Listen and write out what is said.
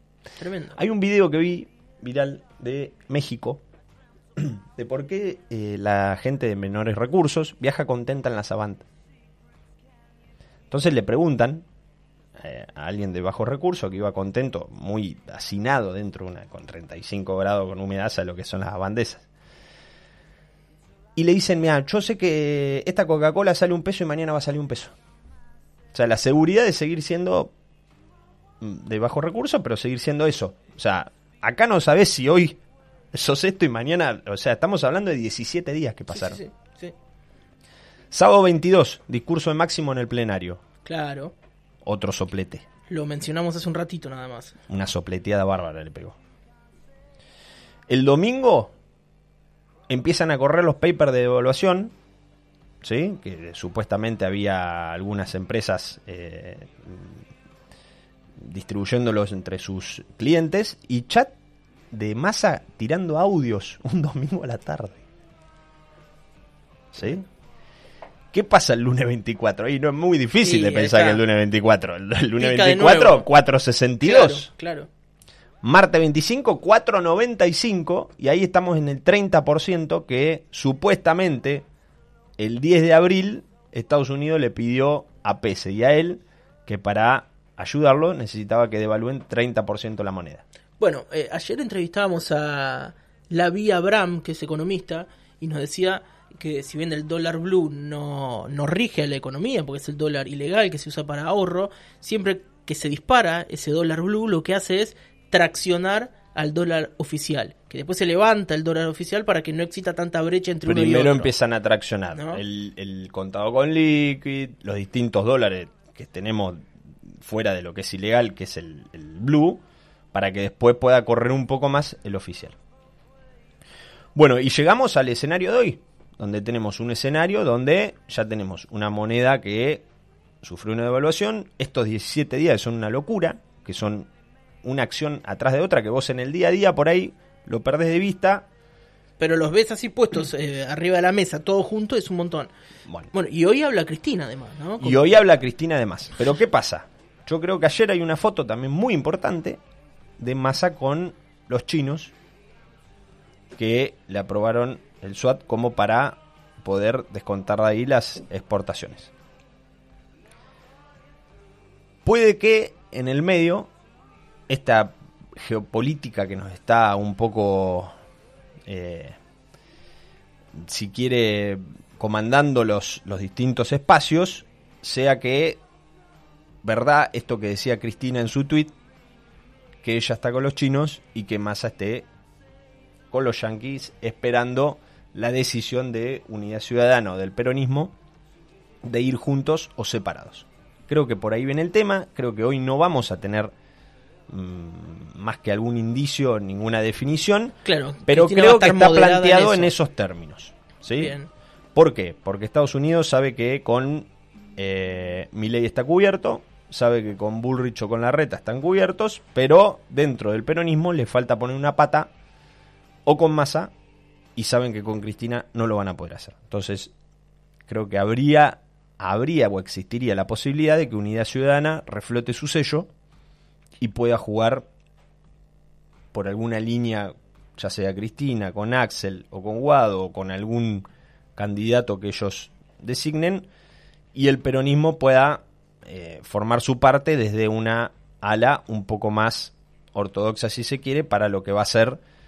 Tremendo. Hay un video que vi viral de México de por qué eh, la gente de menores recursos viaja contenta en la sabana. Entonces le preguntan eh, a alguien de bajos recursos que iba contento, muy hacinado dentro una, con 35 grados, con humedad, a lo que son las bandesas. Y le dicen, mira, yo sé que esta Coca-Cola sale un peso y mañana va a salir un peso. O sea, la seguridad de seguir siendo mm, de bajo recursos, pero seguir siendo eso. O sea, acá no sabes si hoy sos esto y mañana, o sea, estamos hablando de 17 días que pasaron. Sí, sí, Sábado 22, discurso de máximo en el plenario. Claro. Otro soplete. Lo mencionamos hace un ratito nada más. Una sopleteada bárbara le pegó. El domingo empiezan a correr los papers de evaluación ¿sí? que supuestamente había algunas empresas eh, distribuyéndolos entre sus clientes, y chat de masa tirando audios un domingo a la tarde. ¿Sí? ¿Qué pasa el lunes 24? Y no es muy difícil de pensar que el lunes 24. El, lunes 24, 462. Claro, claro. Marte 25, 495. Y ahí estamos en el 30% que supuestamente el 10 de abril Estados Unidos le pidió a Pese y a él que para ayudarlo necesitaba que devalúen 30% la moneda. Bueno, eh, ayer entrevistábamos a Lavi Abram, que es economista, y nos decía que si bien el dólar blue no, no rige a la economía, porque es el dólar ilegal que se usa para ahorro, siempre que se dispara ese dólar blue lo que hace es traccionar al dólar oficial, que después se levanta el dólar oficial para que no exista tanta brecha entre Primero uno y otro. empiezan a traccionar el, el contado con liquid, los distintos dólares que tenemos fuera de lo que es ilegal, que es el, blue, para que después pueda correr un poco más el oficial. Bueno, y llegamos al escenario de hoy, donde tenemos un escenario donde ya tenemos una moneda que sufrió una devaluación. Estos 17 días son una locura, que son una acción atrás de otra, que vos en el día a día por ahí lo perdés de vista. Pero los ves así puestos eh, arriba de la mesa, todo junto, es un montón. Bueno. y hoy habla Cristina además, ¿no? Y hoy habla Cristina además. Pero ¿qué pasa? Yo creo que ayer hay una foto también muy importante de Massa con los chinos que le aprobaron el SWAT como para poder descontar de ahí las exportaciones. Puede que en el medio esta geopolítica que nos está un poco, eh, si quiere, comandando los, los distintos espacios, sea que verdad esto que decía Cristina en su tweet, que ella está con los chinos y que Massa esté con los yanquis esperando la decisión de Unidad Ciudadana o del peronismo de ir juntos o separados. Creo que por ahí viene el tema, creo que hoy no vamos a tener mm, más que algún indicio, ninguna definición, claro, pero creo que está planteado en, esos términos. ¿sí? ¿Por qué? Porque Estados Unidos sabe que con eh, ley está cubierto, sabe que con Bullrich o con Larreta están cubiertos, pero dentro del peronismo le falta poner una pata o con Massa y saben que con Cristina no lo van a poder hacer. Entonces, creo que habría, habría o existiría la posibilidad de que Unidad Ciudadana reflote su sello y pueda jugar por alguna línea, ya sea Cristina, con Axel o con Guado o con algún candidato que ellos designen, y el peronismo pueda eh, formar su parte desde una ala un poco más ortodoxa, si se quiere, para lo que va a ser